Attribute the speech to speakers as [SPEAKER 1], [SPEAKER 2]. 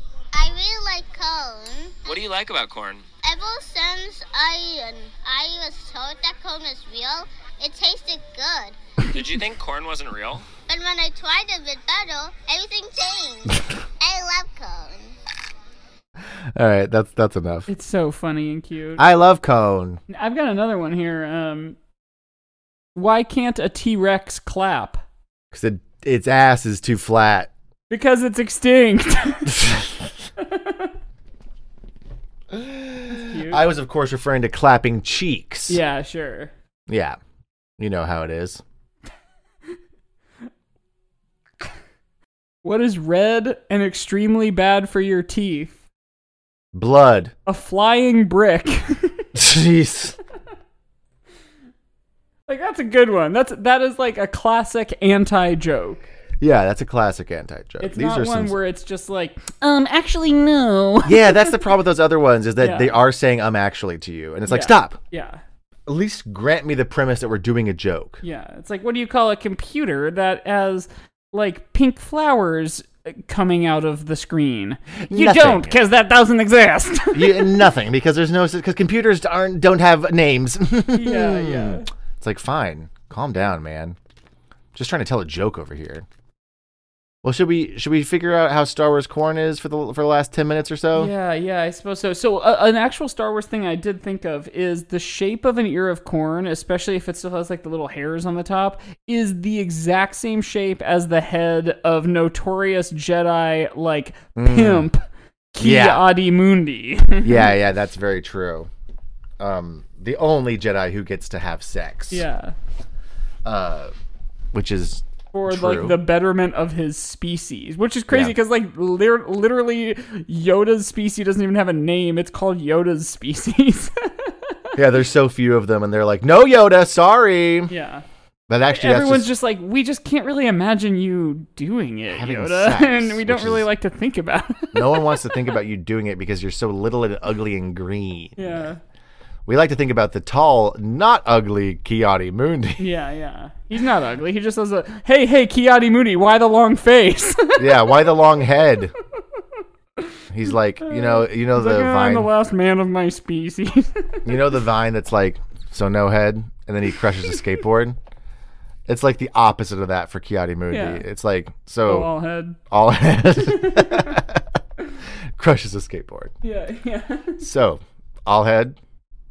[SPEAKER 1] I really like cone.
[SPEAKER 2] What do you like about corn?
[SPEAKER 1] Ever since I I was told that cone was real, it tasted good.
[SPEAKER 2] Did you think corn wasn't real?
[SPEAKER 1] But when I tried it with butter, everything changed. I love cone.
[SPEAKER 3] All right, that's that's enough.
[SPEAKER 4] it's so funny and cute.
[SPEAKER 3] I love Cone.
[SPEAKER 4] I've got another one here. Um, why can't a T Rex clap?
[SPEAKER 3] because it, its ass is too flat.
[SPEAKER 4] Because it's extinct.
[SPEAKER 3] I was, of course, referring to clapping cheeks.
[SPEAKER 4] yeah, sure.
[SPEAKER 3] Yeah. You know how it is.
[SPEAKER 4] What is red and extremely bad for your teeth?
[SPEAKER 3] Blood.
[SPEAKER 4] A flying brick.
[SPEAKER 3] Jeez.
[SPEAKER 4] like that's a good one. That's that is like a classic anti joke.
[SPEAKER 3] Yeah, that's a classic anti joke.
[SPEAKER 4] It's
[SPEAKER 3] Uh, These
[SPEAKER 4] not
[SPEAKER 3] are
[SPEAKER 4] one
[SPEAKER 3] some.
[SPEAKER 4] where it's just like, um, actually no.
[SPEAKER 3] yeah, that's the problem with those other ones is that
[SPEAKER 4] Yeah.
[SPEAKER 3] they are saying "I'm actually" to you, and it's like,
[SPEAKER 4] Yeah.
[SPEAKER 3] stop.
[SPEAKER 4] Yeah,
[SPEAKER 3] At least grant me the premise that we're doing a joke.
[SPEAKER 4] yeah. It's like, what do you call a computer that has like pink flowers uh, coming out of the screen? You
[SPEAKER 3] Nothing.
[SPEAKER 4] don't, because that doesn't exist.
[SPEAKER 3] You, nothing because there's no because computers aren't don't have names.
[SPEAKER 4] yeah, yeah.
[SPEAKER 3] It's like, fine, calm down, man. Just trying to tell a joke over here. Well, should we should we figure out how Star Wars corn is for the for the last ten minutes or so?
[SPEAKER 4] Yeah, yeah, I suppose so. So, uh, an actual Star Wars thing I did think of is the shape of an ear of corn, especially if it still has like the little hairs on the top, is the exact same shape as the head of notorious Jedi like pimp Ki
[SPEAKER 3] Hmm. Yeah.
[SPEAKER 4] Adi Mundi.
[SPEAKER 3] yeah, yeah, that's very true. Um, the only Jedi who gets to have sex.
[SPEAKER 4] yeah,
[SPEAKER 3] Uh, which is
[SPEAKER 4] for
[SPEAKER 3] True.
[SPEAKER 4] like the betterment of his species, which is crazy
[SPEAKER 3] Yeah.
[SPEAKER 4] because like lir- literally Yoda's species doesn't even have a name; it's called Yoda's species.
[SPEAKER 3] yeah, there's so few of them, and they're like, no Yoda, sorry.
[SPEAKER 4] yeah.
[SPEAKER 3] But actually,
[SPEAKER 4] everyone's
[SPEAKER 3] that's
[SPEAKER 4] just, like we just can't really imagine you doing it
[SPEAKER 3] Having
[SPEAKER 4] yoda
[SPEAKER 3] sex,
[SPEAKER 4] and we don't
[SPEAKER 3] which
[SPEAKER 4] really
[SPEAKER 3] is-
[SPEAKER 4] like to think about it
[SPEAKER 3] no one wants to think about you doing it because you're so little and ugly and green.
[SPEAKER 4] yeah
[SPEAKER 3] We like to think about the tall, not ugly Kiati Mundi.
[SPEAKER 4] yeah yeah he's not ugly he just has a hey hey kiati moody why the long face
[SPEAKER 3] yeah, why the long head? He's like, you know, you know the
[SPEAKER 4] Like, "Ah, "Oh, i'm
[SPEAKER 3] vine,
[SPEAKER 4] the last man of my species
[SPEAKER 3] you know the vine that's like, so no head, and then he crushes a skateboard. It's like the opposite of that for Kiati Moody.
[SPEAKER 4] Yeah.
[SPEAKER 3] It's like
[SPEAKER 4] oh.
[SPEAKER 3] so
[SPEAKER 4] all head
[SPEAKER 3] all head crushes a skateboard.
[SPEAKER 4] yeah yeah
[SPEAKER 3] So all head.